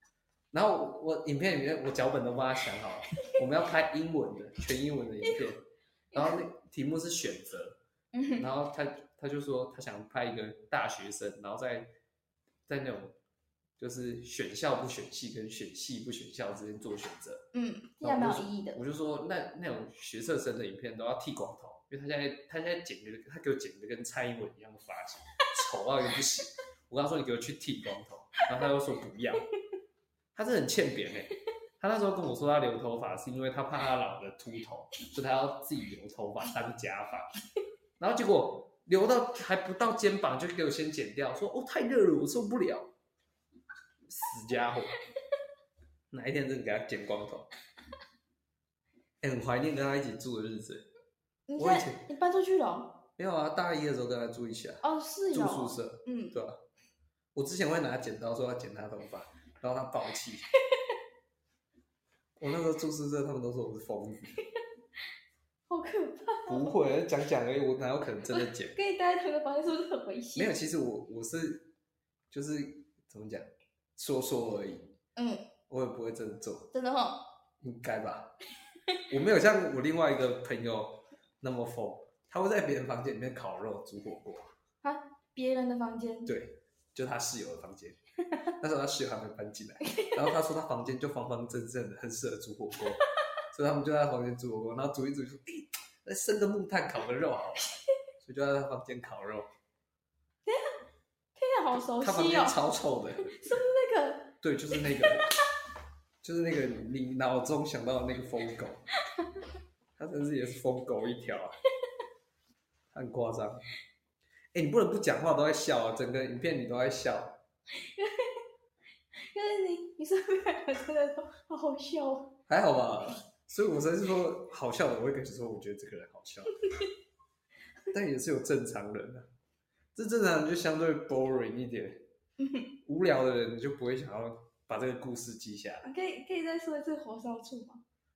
然后我我影片里面我脚本都帮他想好了，我们要拍英文的全英文的影片，然后那题目是选择，嗯，然后他他就说他想拍一个大学生，然后在在那种就是选校不选系跟选系不选校之间做选择。嗯，这然样后我蛮有就意义的。我就说那那种学测生的影片都要剃光头，因为他现在他现在剪的他给我剪的跟蔡英文一样的发型，丑到一个不行。我跟他说你给我去剃光头，然后他又说不要，他是很欠扁哎、他那时候跟我说他留头发是因为他怕他老了秃头，所以他要自己留头发当假发，然后结果留到还不到肩膀就给我先剪掉，说哦太热了我受不了，死家伙，哪一天真的给他剪光头？哎、很怀念跟他一起住的日子。你我以看前你搬出去了哦？没有啊，大一的时候跟他住一起啊，哦，是住有宿舍，嗯，对吧、我之前会拿剪刀说要剪他头发，然后他暴气。 我那时候住宿舍，他们都说我是疯子。好可怕！不会，讲讲而已，我哪有可能真的 剪？跟你待在同一个房间是不是很危险？没有，，其实我我是就是怎么讲，说说而已，嗯，我也不会真的做，真的哦。应该 吧？我没有像我另外一个朋友那么疯，他会在别人房间里面烤肉、煮火锅。啊，别人的房间，对，就他室友的房间。 那时候他室友还没搬进来，然后他说他房间就方方正正的，很适合煮火锅， 所以他们就在他房间煮火锅，然后煮一煮就说，哎、来生个木炭烤个肉好了，所以就在他房间烤肉。天啊，好熟他房悉哦间，超臭的，那个对，就是那个，就是那个你脑中想到的那个疯狗，他真是也是疯狗一条、啊，他很夸张。哎、你不能不讲话都在笑啊，整个影片你都在笑。因为你你身边两个真的都好好笑哦。还好吧，所以我才是说好笑的，我会跟你说，我觉得这个人好笑，但也是有正常人啊，这正常人就相对 boring 一点，无聊的人你就不会想要把这个故事记下来。你可以可以再说一次火烧处吗？